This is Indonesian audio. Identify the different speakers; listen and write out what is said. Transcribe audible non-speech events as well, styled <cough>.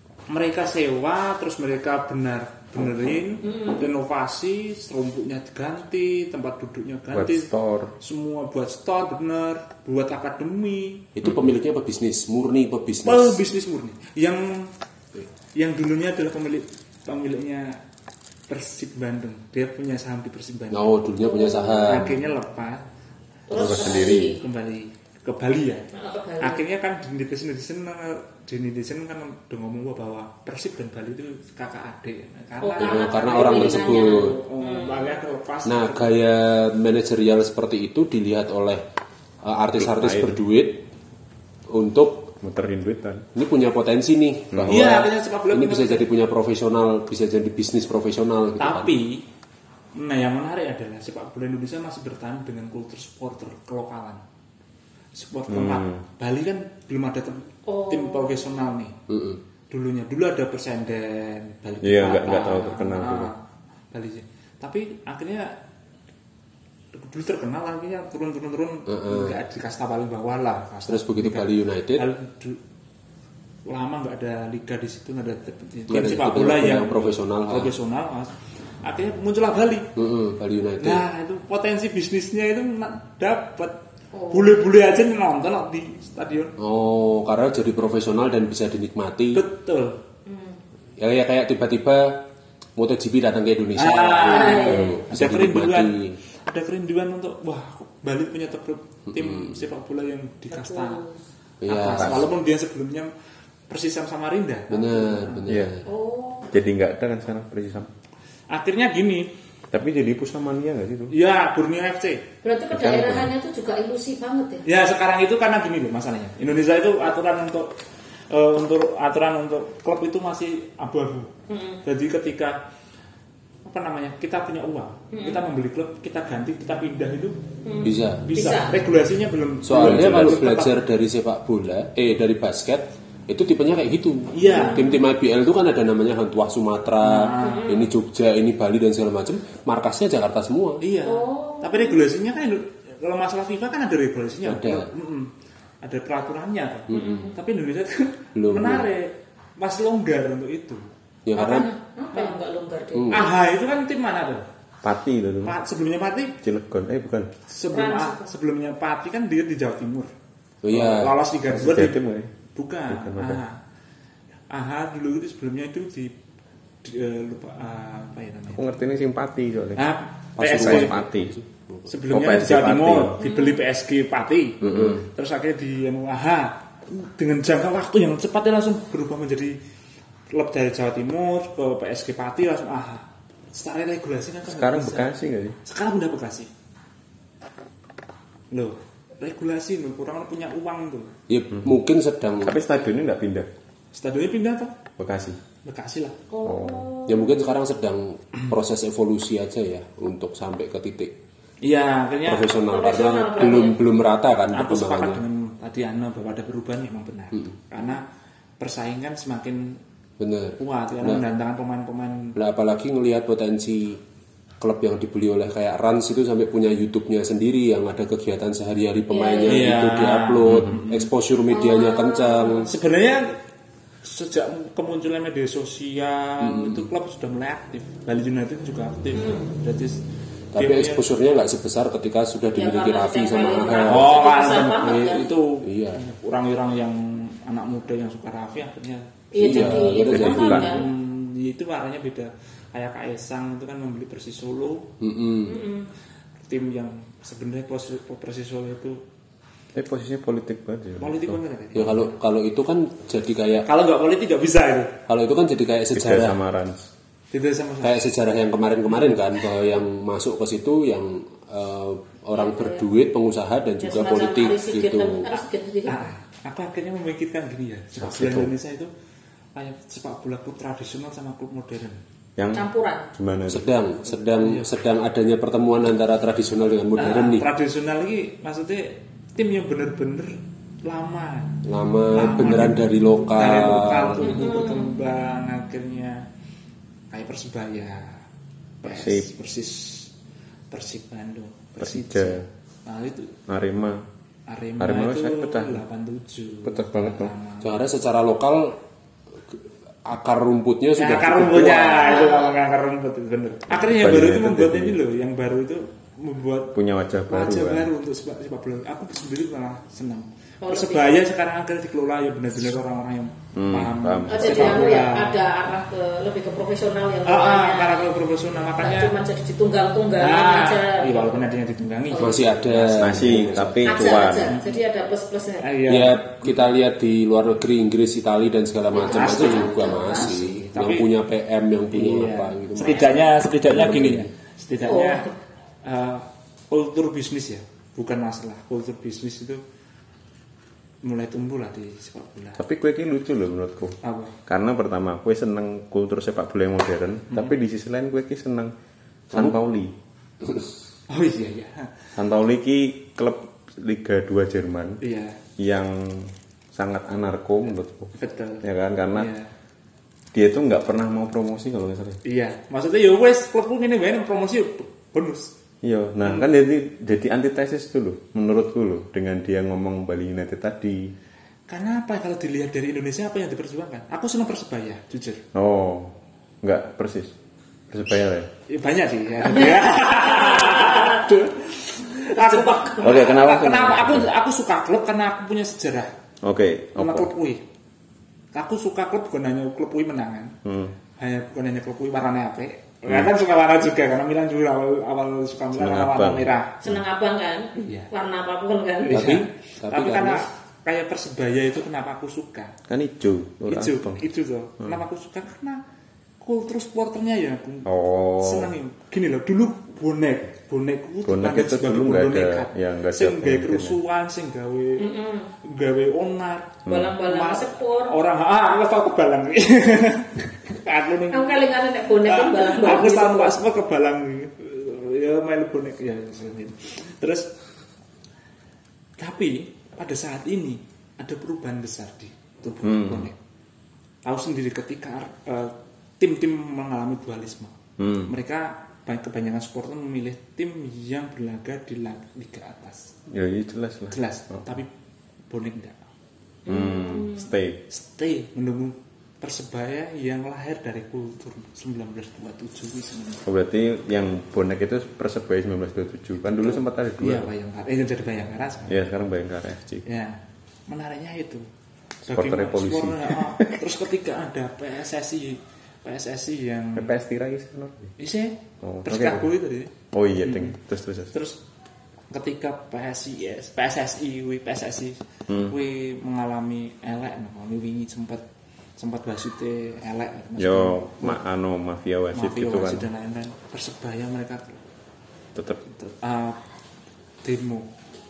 Speaker 1: mereka sewa terus mereka benar benerin renovasi serumputnya diganti tempat duduknya
Speaker 2: Buat
Speaker 1: ganti
Speaker 2: store.
Speaker 1: semua buat store bener buat akademi
Speaker 3: itu pemiliknya pebisnis murni pebisnis
Speaker 1: oh bisnis murni yang yang dulunya adalah pemilik pemiliknya Persib Bandung dia punya saham di Persib Bandung
Speaker 3: oh dulunya punya saham
Speaker 1: akhirnya lepas
Speaker 2: Terus sendiri.
Speaker 1: kembali ke Bali ya
Speaker 4: Ke Bali.
Speaker 1: akhirnya kan di netizen netizen di netizen kan udah ngomong gua bahwa Persib dan Bali itu kakak adik
Speaker 4: Oh,
Speaker 1: karena
Speaker 3: Nah,
Speaker 4: Karena-
Speaker 3: karena orang
Speaker 4: karena
Speaker 3: tersebut
Speaker 1: oh, makanya terlepas
Speaker 3: nah gaya manajerial seperti itu dilihat oleh uh, artis-artis berduit untuk
Speaker 2: muterin duitan.
Speaker 3: ini punya potensi nih bahwa
Speaker 1: Iya, artinya sepak bola
Speaker 3: ini
Speaker 1: punya
Speaker 3: bisa jadi punya profesional bisa jadi bisnis profesional gitu kan.
Speaker 1: tapi nah yang menarik adalah sepak bola Indonesia masih bertahan dengan kultur supporter kelokalan support
Speaker 3: Hmm.
Speaker 1: tempat Bali kan belum ada tem-
Speaker 4: Oh.
Speaker 1: tim profesional nih
Speaker 3: Mm-mm.
Speaker 1: dulunya dulu ada persenden Bali
Speaker 2: Iya,
Speaker 1: Perkata,
Speaker 2: nggak- nggak terlalu terkenal
Speaker 1: ah,
Speaker 2: dulu.
Speaker 1: Bali tapi akhirnya dulu terkenal akhirnya turun turun turun nggak di kasta paling bawah lah kasta
Speaker 3: terus begitu
Speaker 1: tiga.
Speaker 3: Bali United
Speaker 1: Lalu du- lama nggak ada liga di situ nggak ada tim tim
Speaker 3: ada
Speaker 1: sepak
Speaker 3: tim
Speaker 1: bola yang
Speaker 3: yang profesional, ah.
Speaker 1: profesional ah. akhirnya muncullah Bali
Speaker 3: Mm-mm, Bali United
Speaker 1: nah itu potensi bisnisnya itu na- dapat bule-bule aja nih nonton loh di stadion
Speaker 3: oh karena jadi profesional dan bisa dinikmati
Speaker 1: betul
Speaker 3: ya, ya kayak tiba-tiba MotoGP datang ke Indonesia
Speaker 1: Ah,
Speaker 3: Gitu.
Speaker 1: ada
Speaker 3: bisa
Speaker 1: kerinduan
Speaker 3: dinikmati
Speaker 1: ada kerinduan untuk wah Bali punya tep- tim sepak bola yang di kasta
Speaker 3: Iya.
Speaker 1: atas walaupun dia sebelumnya persis sama Rinda
Speaker 3: bener bener
Speaker 2: Iya.
Speaker 4: Oh,
Speaker 2: Jadi nggak ada kan sekarang Persisam.
Speaker 1: akhirnya gini
Speaker 2: Tapi jadi pusamania nggak sih itu?
Speaker 1: ya Borneo FC
Speaker 4: berarti kedaerahannya tuh juga ilusi banget ya.
Speaker 1: ya sekarang itu karena gini loh masalahnya Indonesia itu aturan untuk eh, untuk aturan untuk klub itu masih abu-abu jadi ketika apa namanya kita punya uang kita membeli klub kita ganti kita pindah itu
Speaker 3: bisa
Speaker 4: Bisa.
Speaker 1: bisa, regulasinya belum belum
Speaker 3: soalnya
Speaker 1: Iya,
Speaker 3: kalau
Speaker 1: jelas.
Speaker 3: belajar dari sepak bola eh dari basket Itu tipenya kayak gitu.
Speaker 1: Iya.
Speaker 3: Tim-tim IBL itu kan ada namanya Hantuah Sumatera, ini Jogja, ini Bali dan segala macam. Markasnya Jakarta semua.
Speaker 1: Iya. Tapi regulasinya kan Indo- kalau masalah FIFA kan ada regulasinya.
Speaker 3: Ada.
Speaker 1: Mm-mm. Ada peraturannya kan. Tapi Indonesia tuh
Speaker 3: Belum.
Speaker 1: menarik, masih longgar untuk itu.
Speaker 3: Ya karena
Speaker 1: Makanya,
Speaker 4: apa yang nggak longgar deh
Speaker 3: Hmm.
Speaker 1: AHA itu kan tim mana tuh?
Speaker 2: Pati itu tuh.
Speaker 1: Pa- sebelumnya Pati,
Speaker 2: Cilegon. Eh bukan.
Speaker 1: sebelum
Speaker 4: Trans.
Speaker 1: ah, sebelumnya Pati kan dia di Jawa Timur.
Speaker 3: Oh, iya.
Speaker 1: Lolos Liga 2 di
Speaker 2: Jatim ya.
Speaker 1: Bukan.
Speaker 2: Bukan, bukan.
Speaker 1: AHA. AHA dulu itu sebelumnya itu di, di- eh, lupa ah, apa ya namanya?
Speaker 2: Aku ngerti ini simpati soalnya.
Speaker 1: Ah,
Speaker 2: Pasuruan
Speaker 1: PSI.
Speaker 2: Pati.
Speaker 1: sebelumnya
Speaker 2: Oh,
Speaker 1: di
Speaker 2: PSG
Speaker 1: Jawa
Speaker 2: Pati.
Speaker 1: Timur dibeli PSG Pati terus akhirnya di MUAH dengan jangka waktu yang cepat dia langsung berubah menjadi klub dari Jawa Timur ke PSG Pati langsung AH secara regulasi kan nggak
Speaker 2: Sekarang
Speaker 1: bisa.
Speaker 2: Bekasi nggak sih?
Speaker 1: sekarang udah Bekasi loh regulasi loh kurang punya uang tuh
Speaker 3: ya mungkin sedang
Speaker 2: Tapi stadionnya nggak pindah.
Speaker 1: stadionnya pindah tuh
Speaker 2: Bekasi.
Speaker 1: Bekasi lah
Speaker 4: Oh,
Speaker 3: ya mungkin sekarang sedang proses evolusi aja ya untuk sampai ke titik
Speaker 1: iya akhirnya
Speaker 3: profesional
Speaker 4: Profesional
Speaker 3: karena
Speaker 4: berarti.
Speaker 3: belum belum rata kan
Speaker 1: aku sepakat
Speaker 3: perkembangannya.
Speaker 1: dengan tadi Ana bahwa ada perubahan memang benar
Speaker 3: Hmm.
Speaker 1: karena persaingan semakin
Speaker 3: Bener.
Speaker 1: kuat karena mendatangkan pemain-pemain
Speaker 3: Nah, apalagi ngelihat potensi klub yang dibeli oleh kayak Rans itu sampai punya YouTube-nya sendiri yang ada kegiatan sehari-hari pemainnya
Speaker 1: Iya.
Speaker 3: itu diupload,
Speaker 2: Iya.
Speaker 3: exposure medianya kencang.
Speaker 1: sebenarnya sejak kemunculan media sosial
Speaker 3: Hmm.
Speaker 1: itu klub sudah mulai aktif Bali United juga aktif jadi
Speaker 2: Iya,
Speaker 3: Tapi
Speaker 1: dia punya-
Speaker 3: exposure-nya nggak sebesar ketika sudah dimiliki
Speaker 4: karena
Speaker 3: Raffi
Speaker 4: sejak
Speaker 3: sama
Speaker 4: kali
Speaker 3: Angel.
Speaker 4: Raffi.
Speaker 1: oh
Speaker 4: Itu besar
Speaker 1: kan,
Speaker 4: banget,
Speaker 1: eh,
Speaker 4: kan?
Speaker 1: itu
Speaker 3: Iya.
Speaker 1: orang-orang yang anak muda yang suka Raffi akhirnya
Speaker 4: iya
Speaker 3: Iya,
Speaker 4: jadi
Speaker 3: kita
Speaker 4: itu
Speaker 3: jadi
Speaker 4: mahal
Speaker 3: bukan.
Speaker 4: kan
Speaker 1: Hmm, itu warnanya beda kayak Kaisang itu kan membeli Persis Solo
Speaker 3: Mm-mm.
Speaker 1: tim yang sebenarnya pos- Persis Solo itu
Speaker 2: Eh posisinya politik banget ya.
Speaker 1: politik banget kan?
Speaker 3: Ya kalau kalau itu kan jadi kayak
Speaker 1: kalau nggak politik nggak bisa itu
Speaker 3: kalau itu kan jadi kayak
Speaker 2: Beda
Speaker 3: sejarah
Speaker 2: sama Rans.
Speaker 1: tidak sama
Speaker 3: kayak sejarah yang kemarin-kemarin kan bahwa yang masuk ke situ yang eh, orang berduit, pengusaha dan
Speaker 4: Ya,
Speaker 3: juga
Speaker 4: semacam
Speaker 3: politik
Speaker 4: Aris Sigit,
Speaker 3: gitu.
Speaker 4: tapi Aris Sigit itu
Speaker 1: Nah, aku akhirnya memikirkan gini ya, sepak bola Indonesia itu kayak sepak bola klub tradisional sama klub modern.
Speaker 2: Yang
Speaker 4: campuran
Speaker 2: gimana tuh?
Speaker 3: sedang sedang
Speaker 1: Iya.
Speaker 3: sedang adanya pertemuan antara tradisional dengan
Speaker 1: Nah,
Speaker 3: modern nih
Speaker 1: tradisional ini maksudnya tim yang bener-bener lama.
Speaker 3: lama beneran dari lokal,
Speaker 1: Dari lokal tuh itu berkembang akhirnya kayak Persebaya, PS,
Speaker 2: Persib.
Speaker 1: Persis, Persib Bandung,
Speaker 2: Persija.
Speaker 1: Nah, itu
Speaker 2: Arema.
Speaker 1: Arema,
Speaker 2: Arema
Speaker 1: itu
Speaker 2: saya pecah.
Speaker 1: 87.
Speaker 2: Pecah banget dong.
Speaker 3: karena secara lokal akar rumputnya sudah
Speaker 1: Ya, akar
Speaker 3: cukup
Speaker 1: rumputnya
Speaker 3: kuat.
Speaker 1: itu ngomong akar rumput itu bener akhirnya yang
Speaker 2: Bali
Speaker 1: baru itu
Speaker 2: United
Speaker 1: membuat
Speaker 2: ini.
Speaker 1: ini loh yang baru itu membuat
Speaker 2: Punya wajah baru.
Speaker 1: wajah
Speaker 2: kan.
Speaker 1: baru untuk sepak sepak bola aku sendiri malah senang
Speaker 4: Oh,
Speaker 1: persebaya sekarang akhirnya dikelola ya benar-benar orang-orang yang paham,
Speaker 2: Hmm, paham.
Speaker 4: oh, jadi
Speaker 1: sepak
Speaker 4: yang
Speaker 1: bola
Speaker 4: ya, ada arah ke lebih ke profesional yang
Speaker 1: ah, ah,
Speaker 4: lainnya.
Speaker 1: karena kalau profesional
Speaker 4: Nggak
Speaker 1: makanya
Speaker 4: cuma jadi ditunggang-tunggang
Speaker 1: nah
Speaker 4: aja
Speaker 1: iya, walaupun ada yang ditunggangi
Speaker 3: masih ada
Speaker 2: Masih tapi
Speaker 4: aja
Speaker 2: cuan.
Speaker 4: aja jadi ada plus plusnya
Speaker 1: Ah,
Speaker 3: ya,
Speaker 1: iya.
Speaker 3: kita lihat di luar negeri Inggris Italia dan segala macam itu
Speaker 1: Pasti.
Speaker 3: juga masih yang
Speaker 1: Tapi-
Speaker 3: punya PM yang punya
Speaker 1: Iya.
Speaker 3: apa gitu
Speaker 1: setidaknya setidaknya gini
Speaker 3: Iya.
Speaker 1: ya setidaknya
Speaker 4: Oh.
Speaker 1: eh, kultur bisnis ya bukan masalah kultur bisnis itu mulai tumbuh lah di sepak bola
Speaker 2: Tapi kue ini lucu loh menurutku.
Speaker 1: apa
Speaker 2: Karena pertama kue seneng kultur sepak bola yang modern,
Speaker 1: Hmm.
Speaker 2: tapi di sisi lain kue ini seneng San Pauli.
Speaker 1: oh iya iya
Speaker 2: San Pauli ini klub Liga 2 Jerman
Speaker 1: iya
Speaker 2: yang sangat anarko menurutku.
Speaker 1: betul
Speaker 2: Ya kan karena
Speaker 1: iya
Speaker 2: dia tuh nggak pernah mau promosi kalau nggak salah.
Speaker 1: iya maksudnya ya wes klub lu ini bayar promosi ya bonus
Speaker 2: Iya, nah kan jadi jadi antitesis dulu menurutku loh dengan dia ngomong Bali United tadi.
Speaker 1: karena apa kalau dilihat dari Indonesia apa yang diperjuangkan aku senang persebaya jujur
Speaker 2: Oh, nggak persis. Persebaya ya.
Speaker 1: Ya, banyak sih ya. Ya. Aduh. aku,
Speaker 2: Oke, kenapa?
Speaker 1: kenapa aku aku suka klub karena aku punya sejarah
Speaker 2: Oke,
Speaker 1: sama
Speaker 2: apa?
Speaker 1: klub UI. Aku suka klub bukan hanya klub UI menangan,
Speaker 2: Hmm.
Speaker 1: hanya bukan hanya kan? klub UI warnanya apa. Ya kan suka warna juga karena Milan dulu awal awal suka Milan
Speaker 2: Senang
Speaker 1: karena warna
Speaker 2: abang.
Speaker 1: merah.
Speaker 4: senang abang kan
Speaker 1: Iya.
Speaker 4: warna apapun kan
Speaker 1: Iya.
Speaker 3: Tapi-
Speaker 1: tapi,
Speaker 3: tapi
Speaker 1: karena
Speaker 3: karena-
Speaker 1: kayak persebaya itu kenapa aku suka?
Speaker 2: Kan hijau. ora
Speaker 1: Itu
Speaker 2: abang.
Speaker 1: itu tuh. Kenapa aku suka karena kultur supporternya ya aku
Speaker 2: Oh.
Speaker 1: seneng gini loh dulu bonek bonek itu
Speaker 2: Bonek
Speaker 1: dipandang
Speaker 2: itu
Speaker 1: sebagai
Speaker 2: dulu nggak ada-
Speaker 1: boneka.
Speaker 2: ya, nggak ada
Speaker 1: sing gawe
Speaker 2: pemimpinnya.
Speaker 1: kerusuhan sing gawe gawe onar
Speaker 4: Balang-balang
Speaker 1: Mas-
Speaker 4: sepur.
Speaker 1: orang ah aku tau <laughs> kebalang aku nih
Speaker 4: kamu kali kali nek bonek kan balang balang
Speaker 1: Ah. aku tahu Pak semua kebalang ya main bonek ya seperti itu. terus tapi pada saat ini ada perubahan besar di itu bonek. Tahu sendiri ketika eh, tim-tim mengalami dualisme, mereka banyak- kebanyakan supporter memilih tim yang berlaga di la- liga atas,
Speaker 2: Ya iya jelas lah.
Speaker 1: jelas. Tapi bonek enggak.
Speaker 2: Hmm, stay.
Speaker 1: Stay menunggu persebaya yang lahir dari kultur 1927 ini sebenarnya.
Speaker 2: Oh, berarti yang bonek itu Persebaya 1927 kan dulu sempat ada
Speaker 1: Iya
Speaker 2: dua.
Speaker 1: Bayangkara, eh jadi Bayangkara sekarang.
Speaker 2: Ya sekarang Bayangkara FC.
Speaker 1: Ya, menariknya itu.
Speaker 2: Supporter
Speaker 1: Bagaimana
Speaker 2: revolusi. <laughs>
Speaker 1: supporternya, oh, terus ketika ada PSSI, PSSI yang
Speaker 2: PS Tira is kan?
Speaker 1: isi
Speaker 2: Oh,
Speaker 1: terus
Speaker 2: oke.
Speaker 1: kaku itu ya.
Speaker 2: Oh iya ding. Terus terus. terus.
Speaker 1: Terus ketika PSI, PSSI, wi PSSI,
Speaker 2: Hmm.
Speaker 1: wi mengalami elek, nah, wi wingi sempat sempat wasite elek. maksudnya
Speaker 2: Yo, ma anu mafia wasit
Speaker 1: mafia
Speaker 2: gitu kan.
Speaker 1: wasit ya. dan lain-lain. Persebaya mereka
Speaker 2: Tetep
Speaker 1: ah, demo